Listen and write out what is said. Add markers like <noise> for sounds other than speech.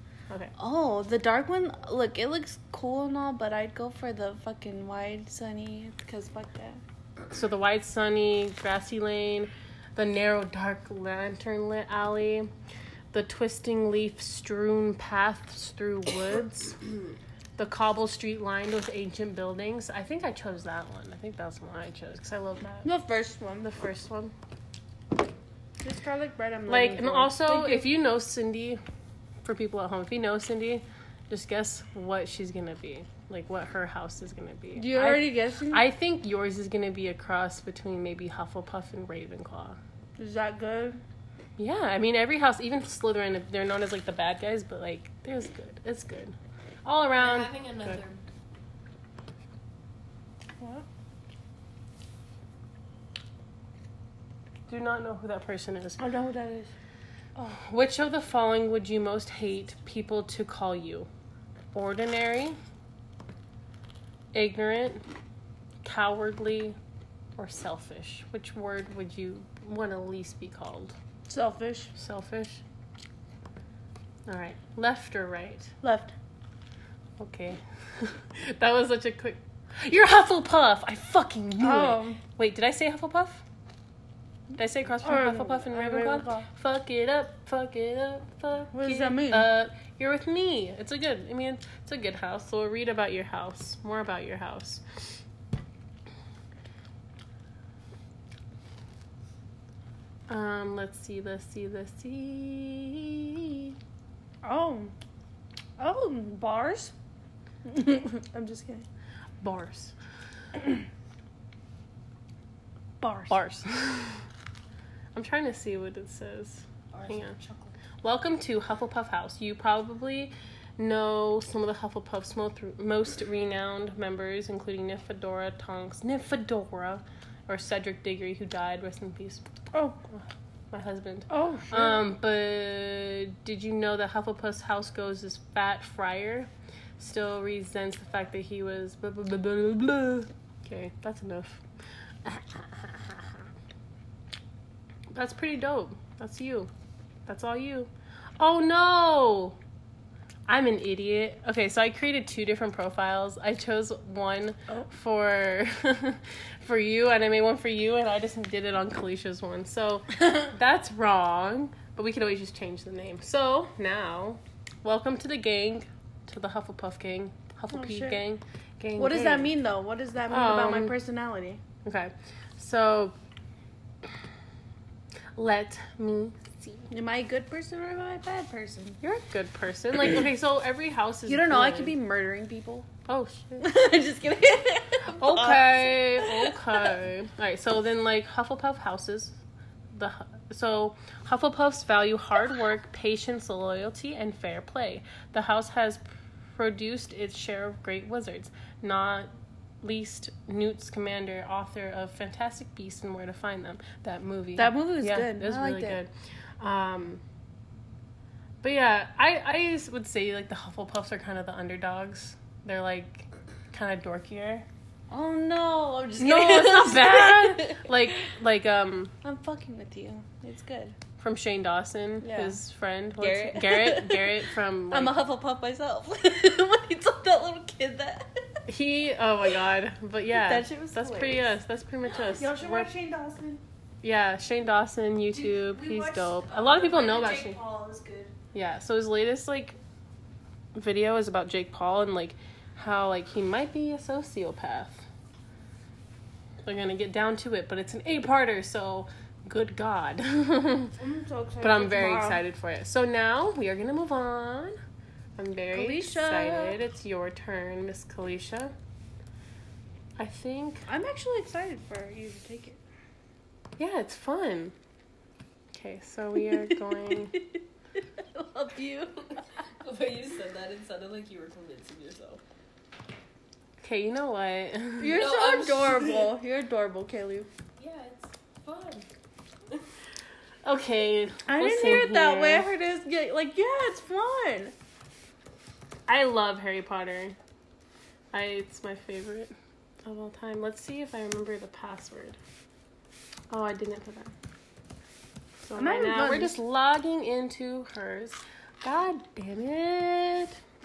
Okay. Oh, the dark one. Look, it looks cool and all, but I'd go for the fucking wide, sunny. Cause fuck that. So the wide, sunny, grassy lane, the narrow, dark lantern lit alley, the twisting leaf strewn paths through woods, <coughs> the cobble street lined with ancient buildings. I think I chose that one. I think that's the one I chose because I love that. The first one. The first one. This garlic bread. I'm Like, and for. also, you. if you know Cindy, for people at home, if you know Cindy, just guess what she's gonna be. Like, what her house is gonna be. you I- already guessing? I think yours is gonna be a cross between maybe Hufflepuff and Ravenclaw. Is that good? Yeah, I mean every house, even Slytherin, they're known as like the bad guys, but like there's good. It's good. All We're around. having another. good. What? Do not know who that person is. I know who that is. Oh. Which of the following would you most hate people to call you? Ordinary, ignorant, cowardly, or selfish? Which word would you want to least be called? Selfish. Selfish? Alright. Left or right? Left. Okay. <laughs> that was such a quick. You're Hufflepuff! I fucking knew Oh. it. Wait, did I say Hufflepuff? Did I say cross between Um, Hufflepuff and uh, Ravenclaw? Ravenclaw. Fuck it up, fuck it up, fuck What does that mean? up. You're with me. It's a good, I mean, it's a good house. So we'll read about your house. More about your house. Um, let's see, let's see, let's see. Oh. Oh, bars? <laughs> I'm just kidding. Bars. <coughs> Bars. Bars. <laughs> I'm trying to see what it says. Ours Hang on. chocolate. Welcome to Hufflepuff House. You probably know some of the Hufflepuff's most, most renowned members, including Nymphadora Tonks, Nymphadora, or Cedric Diggory, who died. Rest in peace. Oh. My husband. Oh, shit. Um, but did you know that Hufflepuff's house goes as Fat Friar still resents the fact that he was blah blah blah blah blah. Okay, that's enough. That's pretty dope. That's you. That's all you. Oh no! I'm an idiot. Okay, so I created two different profiles. I chose one Oh. for <laughs> for you, and I made one for you, and I just did it on Kalisha's one. So <laughs> that's wrong, but we could always just change the name. So now, welcome to the gang, to the Hufflepuff gang, Hufflepuff Oh, shit. gang. gang. what does that mean, though? What does that mean about my Um, personality? Okay, so let me see. Am I a good person or am I a bad person? You're a good person. Like, okay, so every house is. You don't know. I could be murdering people. Oh <laughs> shit. I'm just kidding. <laughs> Okay, <laughs> Okay. All right. So then, like Hufflepuff houses, the so Hufflepuffs value hard work, patience, loyalty, and fair play. The house has produced its share of great wizards, not least Newt Scamander, author of Fantastic Beasts and Where to Find Them. That movie. That movie was yeah, good. It was I really good. Um, but yeah, I I would say like the Hufflepuffs are kind of the underdogs. They're like kind of dorkier. Oh no, I'm just No, kidding. it's not bad. <laughs> like like um I'm fucking with you. It's good. from Shane Dawson, Yeah. his friend what's- Garrett. Garrett, <laughs> Garrett from like, I'm a Hufflepuff myself. <laughs> when he told that little kid that. he. Oh my god! But yeah, That shit was that's pretty us. That's pretty much us. Y'all should We're- watch Shane Dawson. Yeah, Shane Dawson, YouTube. We he's watched, dope. uh, A lot of people know about Shane. Paul is good. Yeah, so his latest like video is about Jake Paul and like how like he might be a sociopath. We're gonna get down to it, but it's an eight-parter, so good God. <laughs> I'm so excited. but I'm very tomorrow. excited for it. So now we are gonna move on. I'm very Kalisha. excited. It's your turn, Miss Kalisha. I think I'm actually excited for you to take it. Yeah, it's fun. Okay, so we are <laughs> going. I love you. The way you said that, it sounded like you were convincing yourself. Okay, you know what? <laughs> You're No, so I'm- adorable. You're adorable, Kaylee. Yeah, it's fun. okay. I listen didn't hear it that way. I heard it as, yeah, like, yeah, it's fun. I love Harry Potter. I it's my favorite of all time. Let's see if I remember the password. Oh, I didn't put that. So I'm right now we're just logging into hers. God damn it!